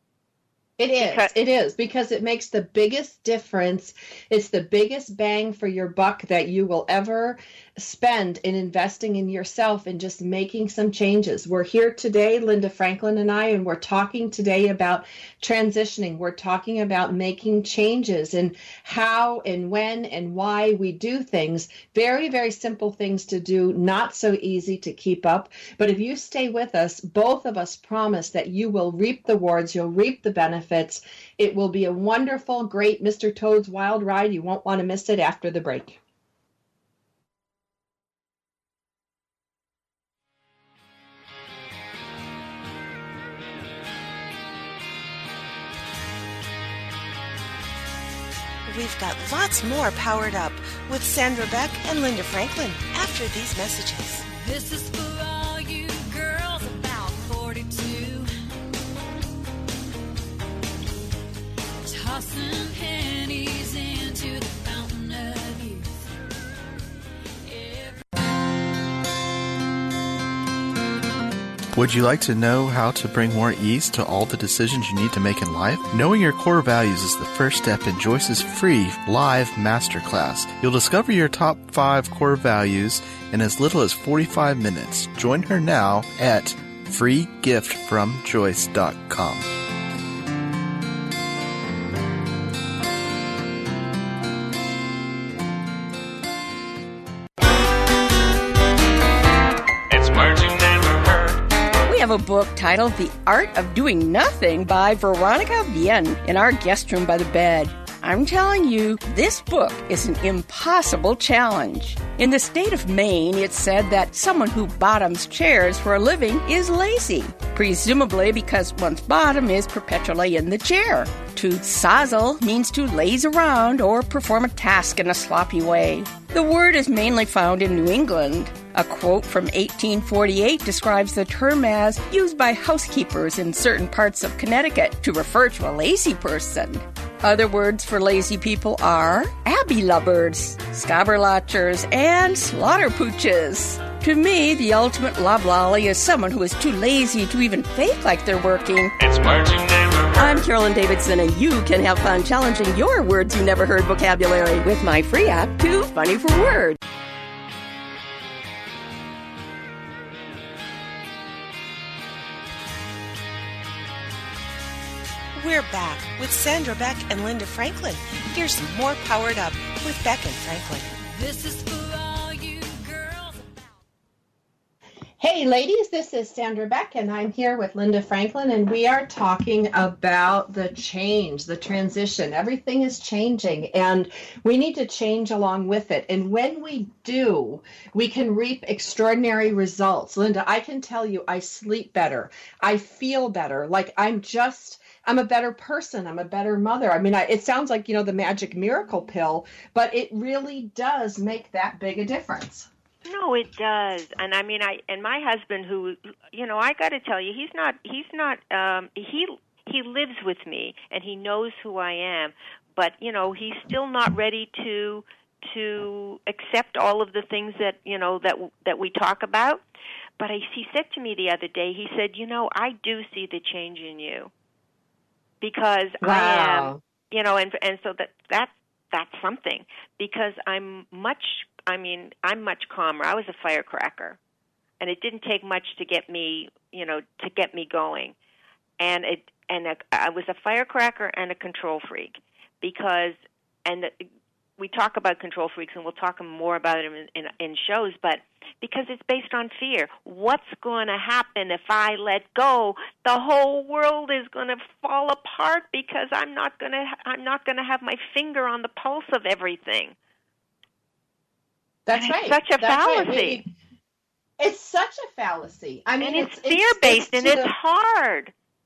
it is. Because, it is because it makes the biggest difference. It's the biggest bang for your buck that you will ever spend in investing in yourself and just making some changes. We're here today, Linda Franklin and I, and we're talking today about transitioning. We're talking about making changes and how and when and why we do things. Very, very simple things to do, not so easy to keep up. But if you stay with us, both of us promise that you will reap the rewards, you'll reap the benefits. It will be a wonderful, great Mr. Toad's Wild Ride. You won't want to miss it after the break. We've got lots more powered up with Sandra Beck and Linda Franklin after these messages. This is for all you girls about 42. Tossing Would you like to know how to bring more ease to all the decisions you need to make in life? Knowing your core values is the first step in Joyce's free live masterclass. You'll discover your top five core values in as little as 45 minutes. Join her now at freegiftfromjoyce.com. titled The Art of Doing Nothing by Veronica Vienne in our guest room by the bed. I'm telling you, this book is an impossible challenge. In the state of Maine, it's said that someone who bottoms chairs for a living is lazy, presumably because one's bottom is perpetually in the chair. To sozzle means to laze around or perform a task in a sloppy way. The word is mainly found in New England. A quote from 1848 describes the term as used by housekeepers in certain parts of Connecticut to refer to a lazy person. Other words for lazy people are abbey lubbers, scabberlatchers, and slaughterpooches. To me, the ultimate loblolly is someone who is too lazy to even fake like they're working. It's words you never heard. I'm Carolyn Davidson, and you can have fun challenging your words you never heard vocabulary with my free app, Too Funny for Words. We're back with Sandra Beck and Linda Franklin. Here's more Powered Up with Beck and Franklin. This is for all you girls. Hey, ladies, this is Sandra Beck, and I'm here with Linda Franklin, and we are talking about the change, the transition. Everything is changing, and we need to change along with it. And when we do, we can reap extraordinary results. Linda, I can tell you, I sleep better, I feel better, like I'm just. I'm a better person. I'm a better mother. I mean, I, it sounds like, you know, the magic miracle pill, but it really does make that big a difference. No, it does. And I mean, I and my husband, who you know, I got to tell you, he's not. He's not. Um, he he lives with me, and he knows who I am. But you know, he's still not ready to to accept all of the things that you know that that we talk about. But he said to me the other day, he said, "You know, I do see the change in you because I am, you know, and and so that that that's something because I'm much. I mean, I'm much calmer. I was a firecracker, and it didn't take much to get me, you know, to get me going, and it and a, I was a firecracker and a control freak because and the, we talk about control freaks and we'll talk more about it in, in, in shows, but because it's based on fear. What's going to happen if I let go? The whole world is going to fall apart because I'm not going to I'm not going to have my finger on the pulse of everything. That's And right. such a That's right. fallacy. We- it's such a fallacy. I mean, and it's, it's fear based and to it's hard.